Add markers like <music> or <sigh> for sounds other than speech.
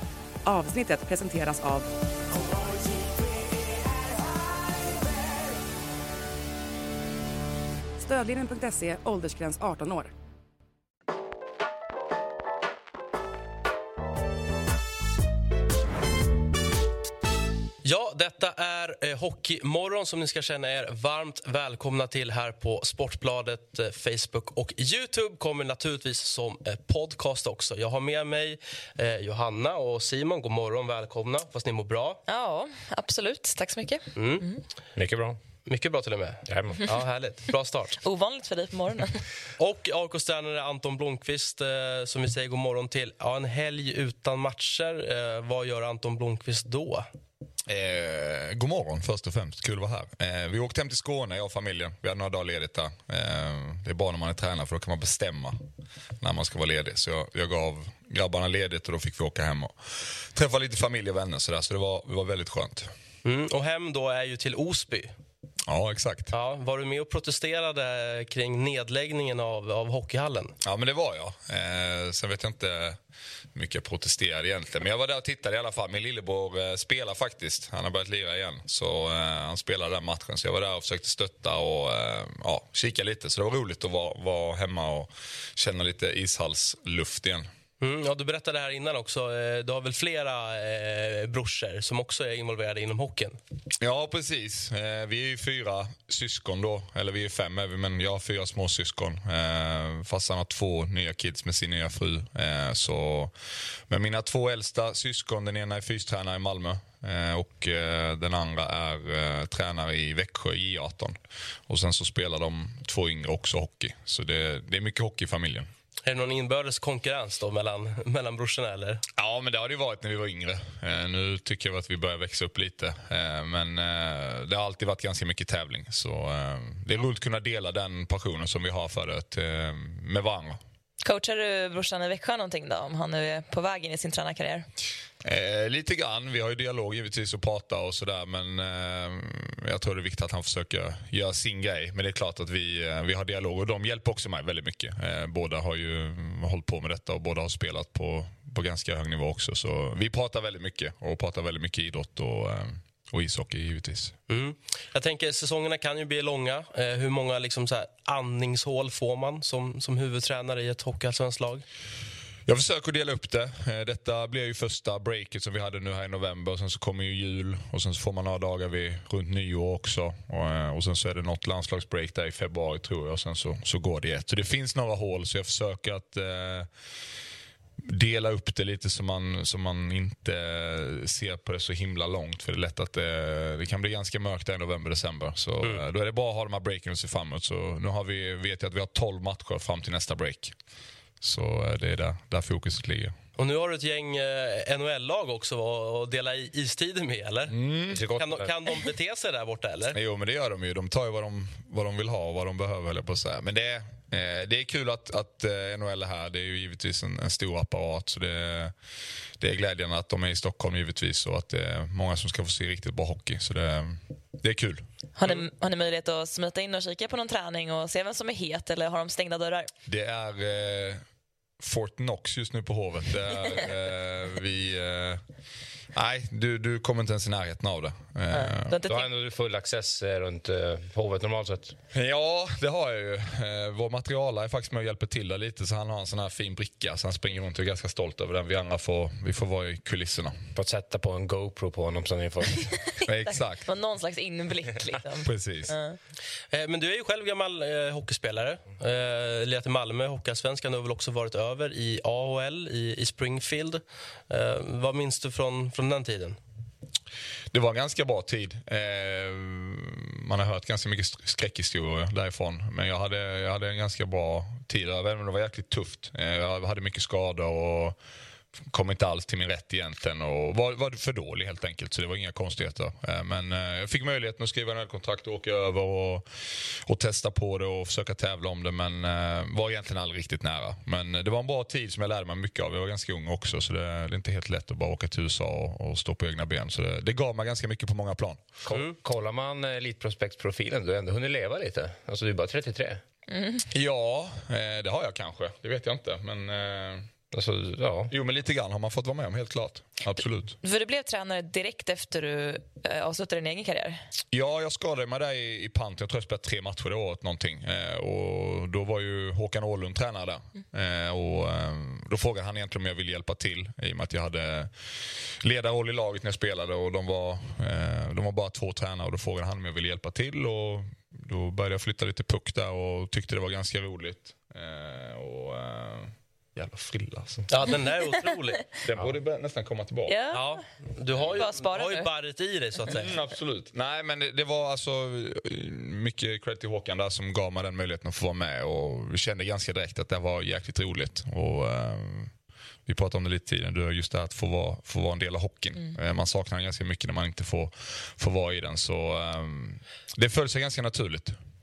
Avsnittet presenteras av Stödlinjen.se, åldersgräns 18 år. Ja, detta är Hockeymorgon som ni ska känna er varmt välkomna till här på Sportbladet, eh, Facebook och Youtube. Kommer naturligtvis som eh, podcast också. Jag har med mig eh, Johanna och Simon. God morgon, välkomna. Hoppas ni mår bra. Ja, absolut. Tack så mycket. Mycket bra. Mycket bra till och med. Jajamän. Ja, härligt. Bra start. <laughs> Ovanligt för dig på morgonen. <laughs> Och AIKs tränare Anton Blomqvist eh, som vi säger god morgon till. Ja, en helg utan matcher. Eh, vad gör Anton Blomqvist då? Eh, god morgon först och främst, kul att vara här. Eh, vi åkte hem till Skåne, jag och familjen. Vi hade några dagar ledigt där. Eh, det är bra när man är tränare för då kan man bestämma när man ska vara ledig. Så jag, jag gav grabbarna ledigt och då fick vi åka hem och träffa lite familj och vänner så, där, så det, var, det var väldigt skönt. Mm, och hem då är ju till Osby. Ja, exakt. Ja, var du med och protesterade kring nedläggningen av, av hockeyhallen? Ja, men det var jag. Eh, sen vet jag inte hur mycket jag protesterade egentligen. Men jag var där och tittade i alla fall. Min lillebror eh, spelar faktiskt. Han har börjat lira igen. Så eh, han spelade den matchen. Så jag var där och försökte stötta och eh, ja, kika lite. Så det var roligt att vara, vara hemma och känna lite ishallsluft igen. Mm, ja, du berättade här innan också. Eh, du har väl flera eh, brorsor som också är involverade inom hockeyn? Ja, precis. Eh, vi är ju fyra syskon då. Eller vi är fem är vi, men jag har fyra småsyskon. Eh, farsan har två nya kids med sin nya fru. Eh, så, men mina två äldsta syskon, den ena är fystränare i Malmö. Eh, och eh, den andra är eh, tränare i Växjö, J18. Och sen så spelar de två yngre också hockey. Så det, det är mycket hockey i familjen. Är det någon inbördes konkurrens då mellan, mellan brorsorna? Eller? Ja, men det har det varit när vi var yngre. Eh, nu tycker jag att vi börjar växa upp lite. Eh, men eh, det har alltid varit ganska mycket tävling. Så eh, det är roligt att kunna dela den passionen som vi har för det eh, med varandra. Coachar du brorsan i Växjö någonting då, om han nu är på väg in i sin tränarkarriär? Eh, lite grann. Vi har ju dialog givetvis och pratar och sådär. Men eh, jag tror det är viktigt att han försöker göra sin grej. Men det är klart att vi, eh, vi har dialog och de hjälper också mig väldigt mycket. Eh, båda har ju hållit på med detta och båda har spelat på, på ganska hög nivå också. Så vi pratar väldigt mycket och pratar väldigt mycket idrott och, eh, och ishockey givetvis. Mm. Jag tänker säsongerna kan ju bli långa. Eh, hur många liksom, så här, andningshål får man som, som huvudtränare i ett hockeyallsvenskt lag? Jag försöker dela upp det. Eh, Detta blir ju första breaket som vi hade nu här i november. Sen så kommer ju jul och sen så får man några dagar vid, runt nyår också. Och, eh, och sen så är det något landslagsbreak där i februari tror jag. Och sen så, så går det ett. Så det finns några hål så jag försöker att eh, dela upp det lite så man, så man inte ser på det så himla långt. För det är lätt att det, det kan bli ganska mörkt i november, december. Så eh, då är det bra att ha de här breaken och se fram emot. Så nu har vi, vet jag att vi har 12 matcher fram till nästa break. Så eh, det är där, där fokuset ligger. Och nu har du ett gäng eh, NHL-lag också att att dela i- istider med, eller? Kan, de, kan de bete sig där borta, eller? Jo, men det gör de ju. De tar ju vad de, vad de vill ha och vad de behöver, jag på att säga. Men det det är kul att, att eh, NHL är här. Det är ju givetvis en, en stor apparat. Så det, det är glädjande att de är i Stockholm givetvis och att det är många som ska få se riktigt bra hockey. Så det, det är kul. Har ni, har ni möjlighet att smita in och kika på någon träning och se vem som är het eller har de stängda dörrar? Det är eh, Fort Knox just nu på Hovet. Det är, <laughs> eh, vi, eh, nej, du, du kommer inte ens i närheten av det. Eh, Du har inte Du har ändå full access eh, runt eh, hovet normalt sett. Ja, det har jag ju. Eh, vår materialare är faktiskt med och hjälper till där lite. Så han har en sån här fin bricka. Så han springer runt och är ganska stolt över den. Vi andra får, vi får vara i kulisserna. För att sätta på en GoPro på honom så ni får... <laughs> Exakt. Det var någon slags inblick. Liksom. Precis. Eh, Men du är ju själv gammal eh, hockeyspelare. Eh, lirat i Malmö, Hockeyallsvenskan. Du har väl också varit över i AHL i, i Springfield. Eh, vad minns du från, från den tiden? Det var en ganska bra tid. Eh, man har hört ganska mycket skräckhistorier därifrån. Men jag hade, jag hade en ganska bra tid. Även om det var jäkligt tufft. Eh, jag hade mycket skador och kom inte alls till min rätt egentligen. Och var, var för dålig helt enkelt. Så det var inga konstigheter. Eh, men eh, jag fick möjligheten att skriva en kontrakt och åka över och, och testa på det och försöka tävla om det. Men eh, var egentligen aldrig riktigt nära. Men det var en bra tid som jag lärde mig mycket av. Jag var ganska ung också. Så det, det är inte helt lätt att bara åka till USA och, och stå på egna ben. Så det, det gav mig ganska mycket på många plan. Ko- Kollar man Elitprospektprofilen, du har ändå hunnit leva lite. Alltså du är bara 33. Ja, eh, det har jag kanske. Det vet jag inte. Men eh, Alltså, ja. Jo, men lite grann har man fått vara med om, helt klart. Absolut. För du blev tränare direkt efter du eh, avslutade din egen karriär. Ja, jag skadade mig där i, i pant. Jag tror jag spelade tre matcher det året någonting. Eh, och då var ju Håkan Åhlund tränare där. Eh, och, eh, då frågade han egentligen om jag ville hjälpa till i och med att jag hade ledarroll i laget när jag spelade och de var, eh, de var bara två tränare och då frågade han om jag ville hjälpa till och då började jag flytta lite puck där och tyckte det var ganska roligt. Eh, och, eh, jävla frilla alltså. Ja, den är otrolig. <laughs> Den borde börja nästan komma tillbaka. Ja. Ja, du har ju, har ju barret i dig, så att säga. Mm, absolut. Nej, men det, det var alltså eh, mycket credit till Håkan där som gav mig den möjligheten att få vara med. Och vi kände ganska direkt att det var jäkligt roligt. Och, eh, vi pratade om det lite tidigare, just det här att få vara, få vara en del av hockeyn. Eh, man saknar den ganska mycket när man inte får, får vara i den. Så eh, det föll sig ganska naturligt.